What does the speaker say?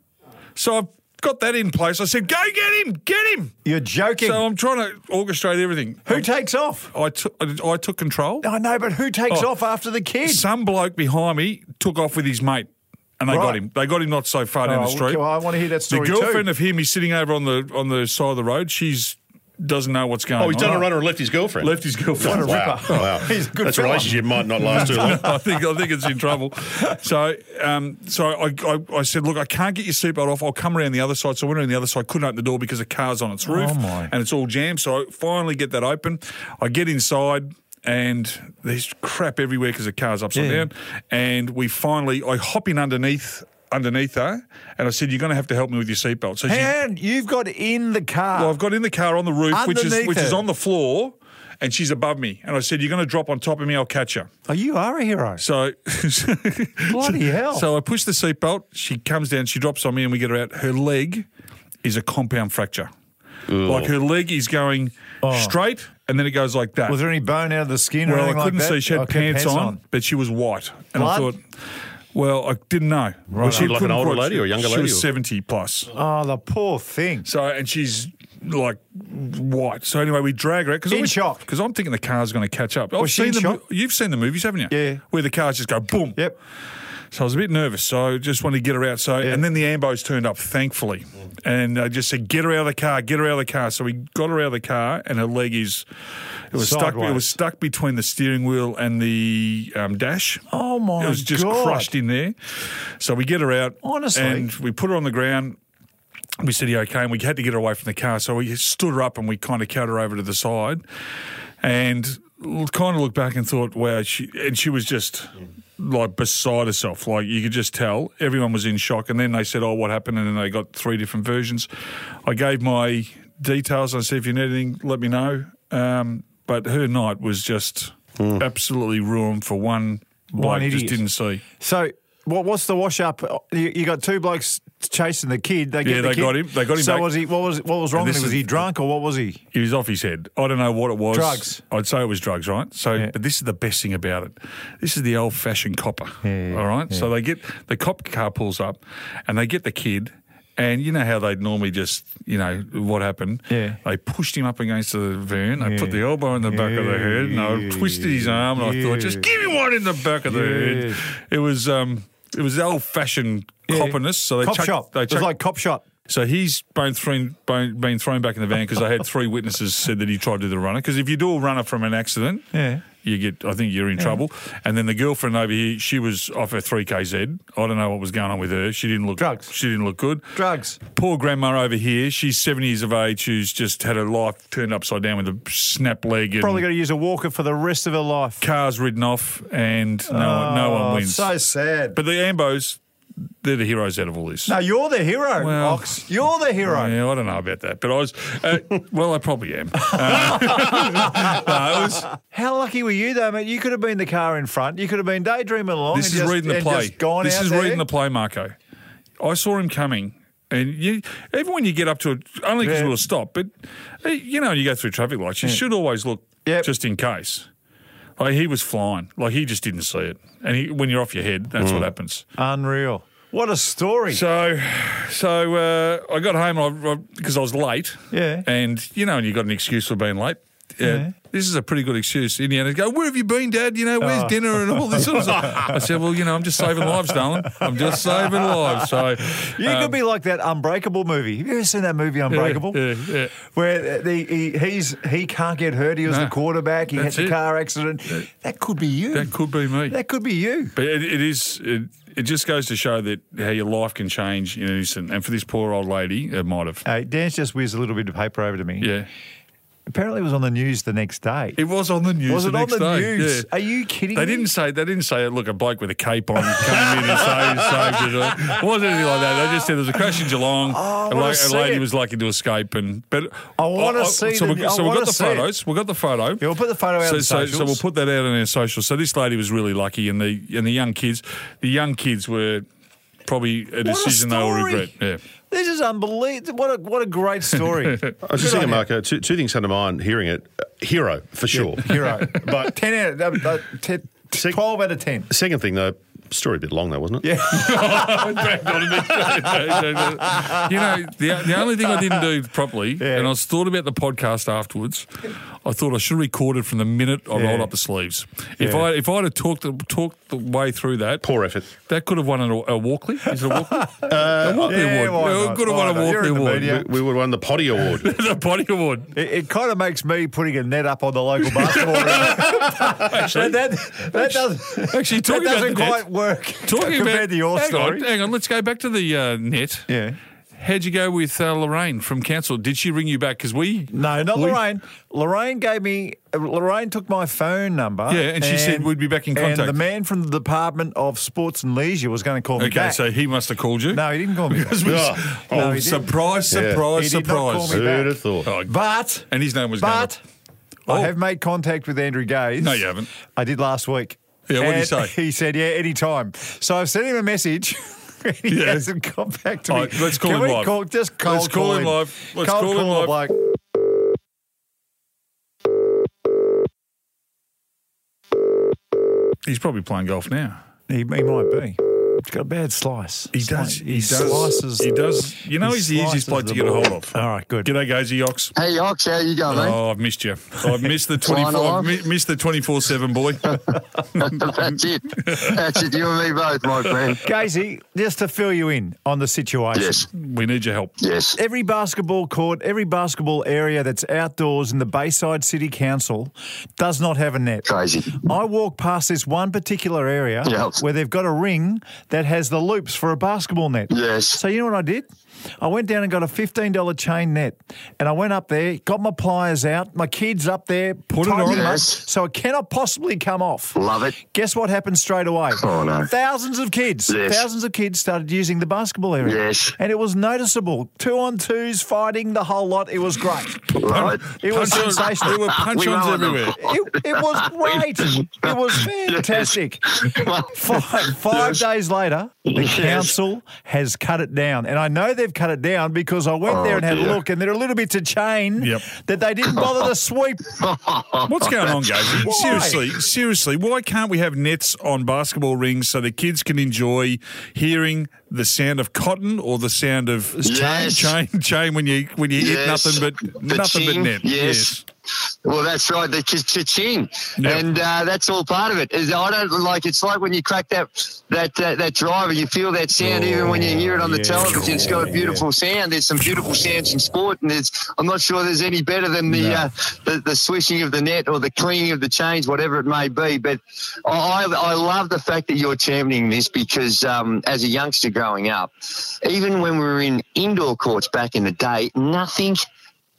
So I've got that in place. I said, go get him, get him. You're joking. So I'm trying to orchestrate everything. who takes off? I took, I I took control. I know, but who takes Oh. off after the kid? Some bloke behind me took off with his mate, and they got Right. him. They got him not so far down Oh, the street. okay, well, I want to hear that The story girlfriend too. of him is sitting over on the on the side of the road. She's doesn't know what's going on. Oh, he's done a runner and left his girlfriend. Left his girlfriend. wow. wow. He's a good That's fella. relationship might not last too long. I think I think it's in trouble. So um, so I, I, I said, look, I can't get your seatbelt off. I'll come around the other side. So I went around the other side. Couldn't open the door because the car's on its roof Oh, my. and it's all jammed. So I finally get that open. I get inside. And there's crap everywhere because the car's upside Yeah. down. And we finally, I hop in underneath underneath her, and I said, "You're going to have to help me with your seatbelt." So she And you've got in the car. Well, I've got in the car on the roof, which is Underneath which is her. on the floor, and she's above me. And I said, "You're going to drop on top of me. I'll catch her." oh, you are a hero. So, Bloody hell. So I push the seatbelt. She comes down. She drops on me, and we get her out. Her leg is a compound fracture. Like her leg is going straight, and then it goes like that. Oh. Was there any bone out of the skin or well, I anything couldn't like that? see. She had Oh, okay, pants, on, but she was white, and I Blood? thought. Well, I didn't know. Well, Like an couldn't older quite- lady or a younger She lady was or- 70 plus. Oh, the poor thing. So and she's like white. So anyway, we drag her out because In shock. because I'm thinking the car's going to catch up. I've Was she seen in the shock? mo- you've seen the movies, haven't you? Yeah. Where the cars just go boom. Yep. So I was a bit nervous. So just wanted to get her out. So Yeah. Mm. and then the ambos turned up, thankfully, and I just said, "Get her out of the car! Get her out of the car!" So we got her out of the car, and her leg is it was stuck. It Sideways. was stuck between the steering wheel and the um, dash. Oh, my It was just God. crushed in there. So we get her out. Honestly. And we put her on the ground. We said, "Yeah, okay. And we had to get her away from the car. So we stood her up and we kind of carried her over to the side and l- kind of looked back and thought, wow, she, and she was just like beside herself. Like you could just tell everyone was in shock. And then they said, oh, what happened? And then they got three different versions. I gave my details. I said, if you need anything, let me know. Um, but her night was just absolutely ruined for one. Hmm. One bloke just idiot. didn't see. So, what, what's the wash up? You, you got two blokes chasing the kid. They get the Yeah, they kid. got him. They got him So back. was he? What was what was wrong? And with this him? Was is- he drunk or what was he? He was off his head. I don't know what it was. Drugs. I'd say it was drugs, right? So, Yeah. but this is the best thing about it. This is the old fashioned copper. Yeah, all right. So they get the cop car pulls up, and they get the kid. And you know how they'd normally just, you know, what happened? Yeah. They pushed him up against the van. They put Yeah. the elbow in the back of the head, and I Yeah. twisted his arm. And I thought, just Yeah. give me one in the back of the Yeah. head. It was, um, it was old fashioned copperness. So they cop chucked- shop. They it was chucked- like cop shop. so he's been thrown, been, been thrown back in the van because I had three witnesses said that he tried to do the runner. Because if you do a runner from an accident, Yeah. you get. I think you're in trouble. And then the girlfriend over here, she was off her three kz. I don't know what was going on with her. She didn't look Drugs. She didn't look good. Drugs. Poor grandma over here. She's seventy years of age. Who's just had her life turned upside down with a snap leg and Probably got to use a walker for the rest of her life. cars ridden off, and no one, no one Oh, wins. So sad. but the Ambos, they're the heroes out of all this. no, you're the hero, Well- Ox. You're the hero. Yeah, I don't know about that, but I was. Uh, well, I probably am. Uh, no, it was- How lucky were you though, mate? You could have been the car in front. You could have been daydreaming along. this and is just, reading the and play. just gone This out is there. reading the play, Marco. I saw him coming, and you, even when you get up to it, only because Yeah. we'll stop, but uh, you know, you go through traffic lights, you should always look Yep. just in case. Like he was flying, like he just didn't see it, and he, when you're off your head, Mm. that's what happens. Unreal. What a story. So, so uh, I got home because I, I, 'cause I was late. Yeah. And you know, and you got an excuse for being late. yeah, this is a pretty good excuse. Indiana go, where have you been, Dad? You know, where's Oh. dinner and all this sort of stuff. I said, well, you know, I'm just saving lives, darling. I'm just saving lives. So You um, could be like that Unbreakable movie. Have you ever seen that movie Unbreakable? yeah, yeah. Where the, he he's he can't get hurt. He was No. the quarterback. He had That's the it. car accident. That could be you. that could be me. That could be you. But it, it is. It, it just goes to show that how your life can change in an instant. And for this poor old lady, it might have. Hey, Dan's just whizzed a little bit of paper over to me. Yeah, Apparently, it was on the news the next day. it was on the news. was the it on next the day. news? Yeah. Are you kidding? They me? didn't say. They didn't say. Look, a bloke with a cape on came in and saved, saved it. It wasn't anything like that. They just said there was a crash in Geelong. Oh, I a, wanna la- a see lady it. was lucky to escape, and but I wanna see So the- we, I so we wanna got the see it. photos. We got the photo. Yeah, we'll put the photo out so, on so, so socials. we'll put that out on our socials. So this lady was really lucky, and the and the young kids, the young kids were probably What a a decision they will story. regret. Yeah. This is unbelievable. What a what a great story. I was just thinking, Marco, two, two things come to mind hearing it. Uh, hero, for sure. Hero. But ten out. Of, uh, uh, ten, Sick. Twelve out of ten. second thing, though, story a bit long, though, wasn't it? Yeah. you know, the, the only thing I didn't do properly, and I was thought about the podcast afterwards. I thought I should have recorded from the minute I rolled up the sleeves. If I if I'd have talked the, talked the way through that, Poor effort. that could have won an, a Walkley. Is it a Walkley? a Walkley Uh, yeah, why award. not? It could have Why won not? a You're Walkley in the award. media. We, we would have won the potty award. the body award. It, it kind of makes me putting a net up on the local basketball. round. Actually, that, that, that doesn't, actually, that talking about the doesn't net, quite work talking compared about to your hang story. On, hang on, let's go back to the uh, net. Yeah. How'd you go with uh, Lorraine from council? Did she ring you back? Because we No, not we- Lorraine. Lorraine gave me. Lorraine took my phone number. Yeah, and she said we'd be back in And contact. the man from the Department of Sports and Leisure was going to call me Okay, back. so he must have called you. no, he didn't call me. back. Because we- Oh. oh, No, he didn't. surprise, Yeah. surprise, He did not call surprise. me back. Who'd have thought? Oh, But and his name was but I Oh. have made contact with Andrew Gaze. No, you haven't. I did last week. Yeah, what'd he And say? He said, "Yeah, anytime." So I've sent him a message. and he Yeah. hasn't come back to me. All right, let's call Can him we live. Call, just cold Let's call him live. Let's cold call him call live. bloke. He's probably playing golf now. He, he might be. He's got a bad slice. He Slice. does. He, He does. slices. He does. You know, he's the slices easiest bloke the to get a ball. hold of. All right, good. G'day, Gazy Ox. Hey, Hawks, how you going, mate? Oh, I've missed you. I've missed the Flying twenty-four. I've along. mi- missed the twenty-four-seven boy. That's it. That's it. You and me both, my friend. Gazy, just to fill you in on the situation. Yes, we need your help. yes. Every basketball court, every basketball area that's outdoors in the Bayside City Council does not have a net. Crazy. I walk past this one particular area Yeah. where they've got a ring that has the loops for a basketball net. Yes. So you know what I did? I went down and got a fifteen dollar chain net, and I went up there, got my pliers out, my kids up there, put it on. Yes. so it cannot possibly come off. Love it. Guess what happened straight away? Oh, no. Thousands of kids, Yes. thousands of kids started using the basketball area. Yes. And it was noticeable. Two on twos fighting the whole lot. It was great. Right. It was Punch-ons. sensational. There were punch-ons We won. everywhere. It, it was great. It was fantastic. Five, five days later, the Yes. council has cut it down. And I know they've cut it down because I went Oh, there and had dear. a look, and there are little bits of chain Yep. that they didn't bother to sweep. What's going on, Gazy? Why? Seriously, seriously, why can't we have nets on basketball rings so the kids can enjoy hearing the sound of cotton or the sound of Yes. chain, chain, chain when you when you hit Yes. nothing but The nothing but ching, net? yes. Well, that's right. The ch- cha-ching, Yeah. and uh, that's all part of it. Is I don't like. It's like when you crack that that uh, that driver, you feel that sound even when you hear it on the television. It's got a beautiful sound. There's some beautiful sounds in sport, and there's I'm not sure there's any better than the uh, the, the swishing of the net or the clinging of the chains, whatever it may be. But I I love the fact that you're championing this because um, as a youngster growing up, even when we were in indoor courts back in the day, nothing